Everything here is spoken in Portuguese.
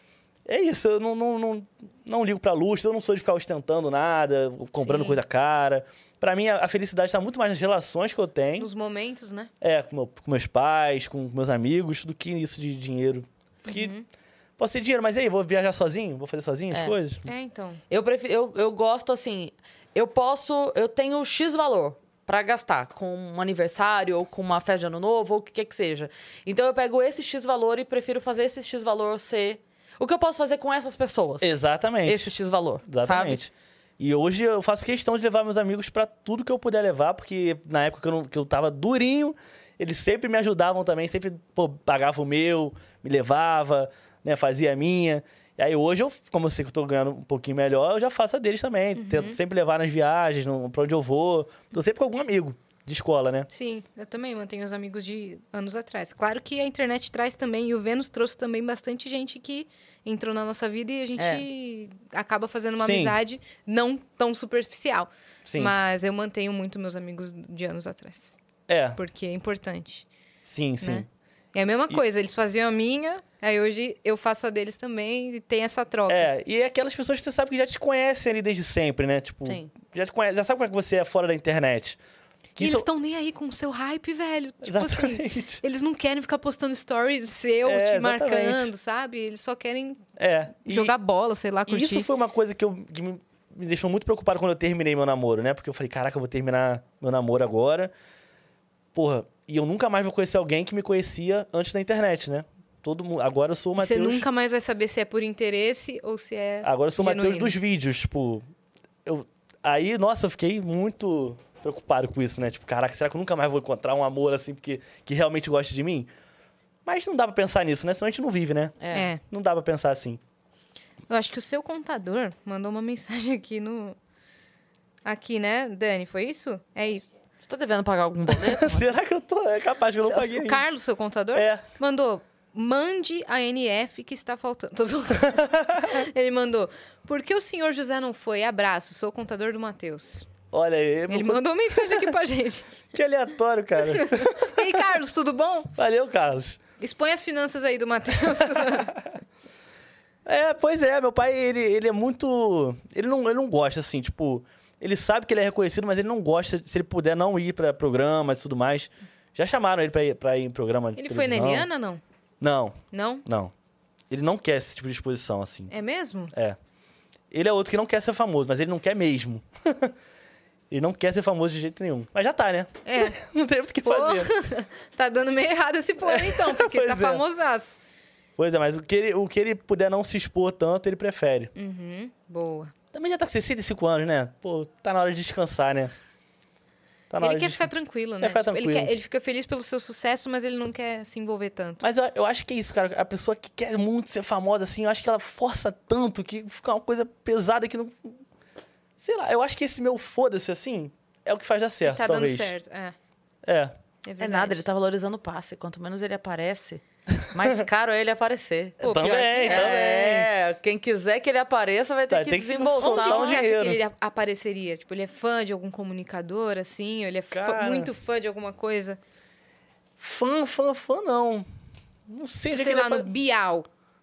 é isso, eu não, não, não, não ligo pra luxo, eu não sou de ficar ostentando nada, comprando Sim. coisa cara. Pra mim, a, a felicidade tá muito mais nas relações que eu tenho, Nos momentos, né? é, com, meu- com meus pais, com meus amigos, do que isso de dinheiro. Porque posso ter dinheiro, mas e aí, vou viajar sozinho? Vou fazer sozinho as É. coisas? É, então. Eu, prefiro, eu, eu gosto assim. Eu posso. Eu tenho X valor pra gastar com um aniversário ou com uma festa de ano novo ou o que quer que seja. Então eu pego esse X valor e prefiro fazer esse X valor ser. O que eu posso fazer com essas pessoas? Exatamente. Esse X valor. Exatamente. Sabe? E hoje eu faço questão de levar meus amigos pra tudo que eu puder levar, porque na época que eu, não, que eu tava durinho, eles sempre me ajudavam também, sempre pô, pagavam o meu, me levava, né? Fazia a minha. E aí hoje, eu, como eu sei que eu tô ganhando um pouquinho melhor, eu já faço a deles também. Uhum. Tento sempre levar nas viagens, no, pra onde eu vou. Tô sempre com algum amigo de escola, né? Sim, eu também mantenho os amigos de anos atrás. Claro que a internet traz também, e o Vênus trouxe também bastante gente que entrou na nossa vida e a gente acaba fazendo uma É. Sim. amizade não tão superficial. Sim. Mas eu mantenho muito meus amigos de anos atrás, É, porque é importante. sim, sim. Né? É a mesma coisa, eles faziam a minha, aí hoje eu faço a deles também e tem essa troca. É, e é aquelas pessoas que você sabe que já te conhecem ali desde sempre, né? Tipo, Sim. já te conhece, já sabe como é que você é fora da internet. e eles estão nem aí com o seu hype, velho. Tipo assim, Exatamente. eles não querem ficar postando stories seus, É, te exatamente. marcando, sabe? Eles só querem É. E, jogar bola, sei lá, e curtir. isso foi uma coisa que, eu, que me, me deixou muito preocupado quando eu terminei meu namoro, né? Porque eu falei, caraca, eu vou terminar meu namoro agora. Porra, e eu nunca mais vou conhecer alguém que me conhecia antes da internet, né? Todo mundo. Agora eu sou o Você Matheus. nunca mais vai saber se é por interesse ou se é. Agora eu sou o Matheus genuíno. dos vídeos, tipo. Eu, aí, nossa, eu fiquei muito preocupado com isso, né? Tipo, caraca, será que eu nunca mais vou encontrar um amor assim porque, que realmente goste de mim? Mas não dá pra pensar nisso, né? Senão a gente não vive, né? É. É. Não dá pra pensar assim. Eu acho que o seu contador mandou uma mensagem aqui no. Aqui, né, Dani? Foi isso? É isso. Você tá devendo pagar algum boleto? será que eu tô? É capaz que eu não O- paguei. o ainda. Carlos, seu contador, É. mandou. Mande a NF que está faltando. Tô zoando. Ele mandou. Por que o senhor José não foi? Abraço, sou o contador do Matheus. Olha aí, é Ele mandou uma mensagem aqui pra gente. que aleatório, cara. Ei, Carlos, tudo bom? Valeu, Carlos. Expõe as finanças aí do Matheus. É, pois é, meu pai, ele, ele é muito. Ele não, ele não gosta, assim, tipo. Ele sabe que ele é reconhecido, mas ele não gosta, se ele puder não ir pra programas e tudo mais. Já chamaram ele pra ir, pra ir em programa de Ele foi na televisão. Eliana, não? Não, Não? não. Ele não quer esse tipo de exposição, assim. É mesmo? É. Ele é outro que não quer ser famoso, mas ele não quer mesmo. ele não quer ser famoso de jeito nenhum. Mas já tá, né? É. Não tem muito o que Pô. fazer. Tá dando meio errado esse plano, então, porque ele tá Pois é. famosaço. Pois é, mas o que, ele, o que ele puder não se expor tanto, ele prefere. Uhum, boa. Também já tá com 65 anos, né? Pô, tá na hora de descansar, né? Tá ele quer de ficar descan- tranquilo, Quer né? ficar Tipo, ele, tranquilo. quer- ele fica feliz pelo seu sucesso, mas ele não quer se envolver tanto. Mas eu, eu acho que é isso, cara. A pessoa que quer muito ser famosa, assim, eu acho que ela força tanto que fica uma coisa pesada que não. Sei lá, eu acho que esse meu foda-se, assim, é o que faz dar certo, E tá talvez. dando certo. É, É. é É verdade. nada, ele tá valorizando o passe. Quanto menos ele aparece, mais caro é ele aparecer. Pô, pior também, que também. é. É, quem quiser que ele apareça vai ter Tá, que tem que desembolsar. Onde que soltar um um- você acha dinheiro. que ele a- apareceria? Tipo, ele é fã de algum comunicador, assim? Ou ele é fã- Cara. muito fã de alguma coisa? Fã, fã, fã, não. Não sei onde é Sei que lá, ele no apare- Bial.